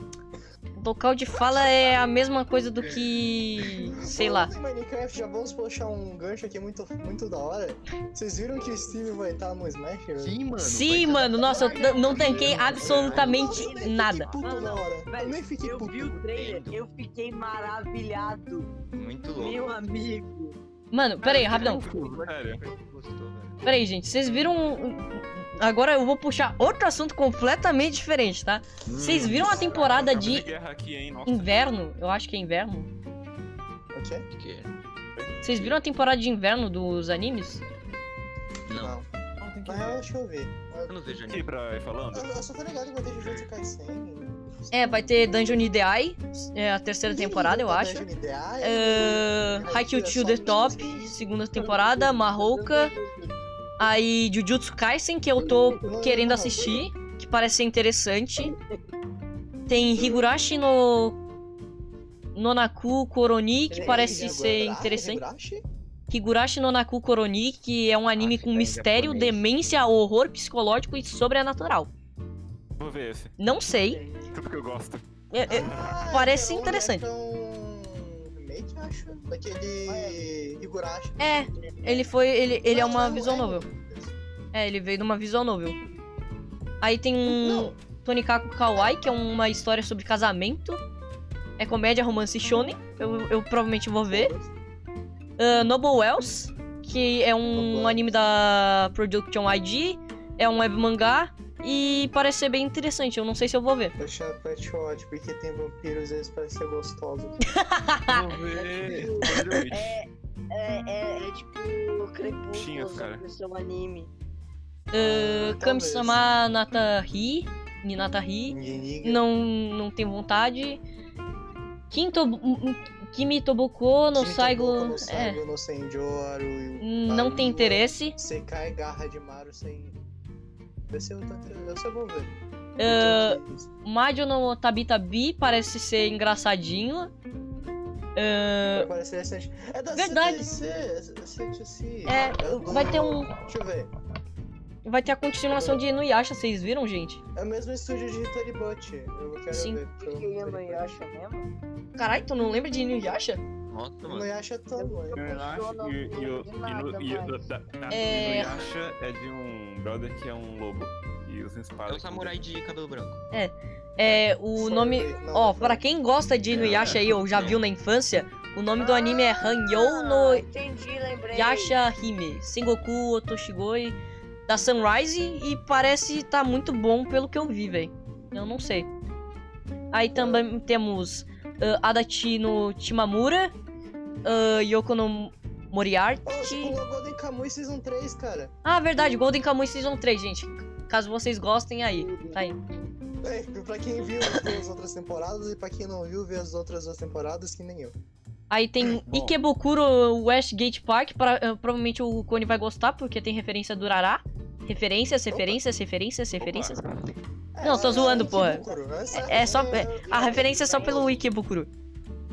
Local de fala é a mesma coisa do que. Sei lá. Falando em Minecraft, já vamos puxar um gancho aqui muito, muito da hora. Vocês viram que o Steve vai estar no Smash? velho? mano. Sim, mano. Nossa, eu n- não tanquei absolutamente Nossa, eu nem fiquei nada. puto Não, da não, hora. eu nem fiquei eu puto. vi o trailer, Entendo. eu fiquei maravilhado. Muito louco. Meu amigo, Mano, pera aí, rapidão. Sério. Gostou, velho. Pera aí, gente. Vocês viram. um- Agora eu vou puxar outro assunto completamente diferente, tá? Hum, Vocês viram a temporada Cabo de guerra aqui, hein? Nossa. inverno? Eu acho que é inverno. O quê? Que? Vocês viram a temporada de inverno dos animes? Não, Não. Não, tem que Na ver. real, Ah, deixa eu ver. eu não Aqui vejo anime. pra ir falando. Eu, eu só tô ligado que vai ter Jujutsu Kaisen. É, vai ter Dungeon Ideai, é a terceira temporada, eu acho. Ah, É, Haikyuu to the Top, segunda temporada, Mahouka. Aí Jujutsu Kaisen, que eu tô querendo assistir, que parece ser interessante. Tem Higurashi no Nonaku Koroni, que parece ser interessante. Higurashi Nonaku Koroni, que é um anime Acho com que tá em mistério, japonês. demência, horror psicológico e sobrenatural. Vou ver esse. Não sei. Tudo porque eu gosto. É- é- parece interessante. Ah, É um remake, acho, daquele Higurashi. É, ele foi. Ele, ele é Não, uma não, visual é. novel. É, ele veio de uma visual novel. Aí tem um Não. Tonikaku Kawaii, que é uma história sobre casamento. É comédia, romance e shonen. Eu, eu provavelmente vou ver. Ah, Noble Wells, que é um Noble anime da Production ID. É um web mangá. E parece ser bem interessante. Eu não sei se eu vou ver. Eu chamo Pet Watch tipo, porque tem vampiros e eles parecem ser gostosos. Vou ver. Overwatch. É, é, é, é tipo Tinha, Crepúsculo cara. sobre seu anime. Uh, talvez. Kami-sama Natahi. Ninatahi. Ninguém liga. não, não tem vontade. Quinto, um, um, Kimi Tobuko no Kirito Saigo. um Boku no É, Saigo, no Senjoru e o não tem Baruo. interesse. Sekai Garra de Maru sem. Vai ser outra. Eu só vou ver. Ah, Majo no Tabita B parece ser engraçadinho. Ah, Vai parecer recente. É da verdade. CTC, CTC. É, do- vai ter um- Ah, Deixa eu ver. vai ter a continuação de Inuyasha, vocês viram, gente? É o mesmo estúdio de Hitoribot. Eu quero Sim. ver. O que que eu não acho mesmo? Caralho, tu não lembra de Inuyasha? Nossa, Não é mano. acha tão Eu- mano. Inuyasha e- e o- Inu- e o- da- da- É. Inuyasha é de um brother que é um lobo. E usa espada. É o samurai de cabelo branco. É, o Foi, nome. não, tá Ó, não foi. pra quem gosta de Inuyasha aí, ou já viu na infância, o nome do anime é Hanyo no Ah, Entendi, lembrei. Yasha Hime, Sengoku Otoshigoi da Sunrise e parece tá muito bom pelo que eu vi, velho. Eu não sei. Aí também temos ah, Adachi no Timamura, ah, Yoko no Ó, tipo, você Moriarty. pulou Golden Kamuy Season 3, cara. Ah, verdade, Golden Kamuy Season 3, gente. Caso vocês gostem aí, tá aí. É, pra quem viu, viu as outras temporadas e pra quem não viu, vê as outras duas temporadas que nem eu. Aí tem Bom. Ikebukuro Westgate Park, pra- ah, provavelmente o Cone vai gostar porque tem referência do Rará. Referências, referências, referências, referências. É, Não, tô é- zoando, é porra. Ikebukuro, sério, É, é só. é- a é- referência é só pelo Ikebukuro.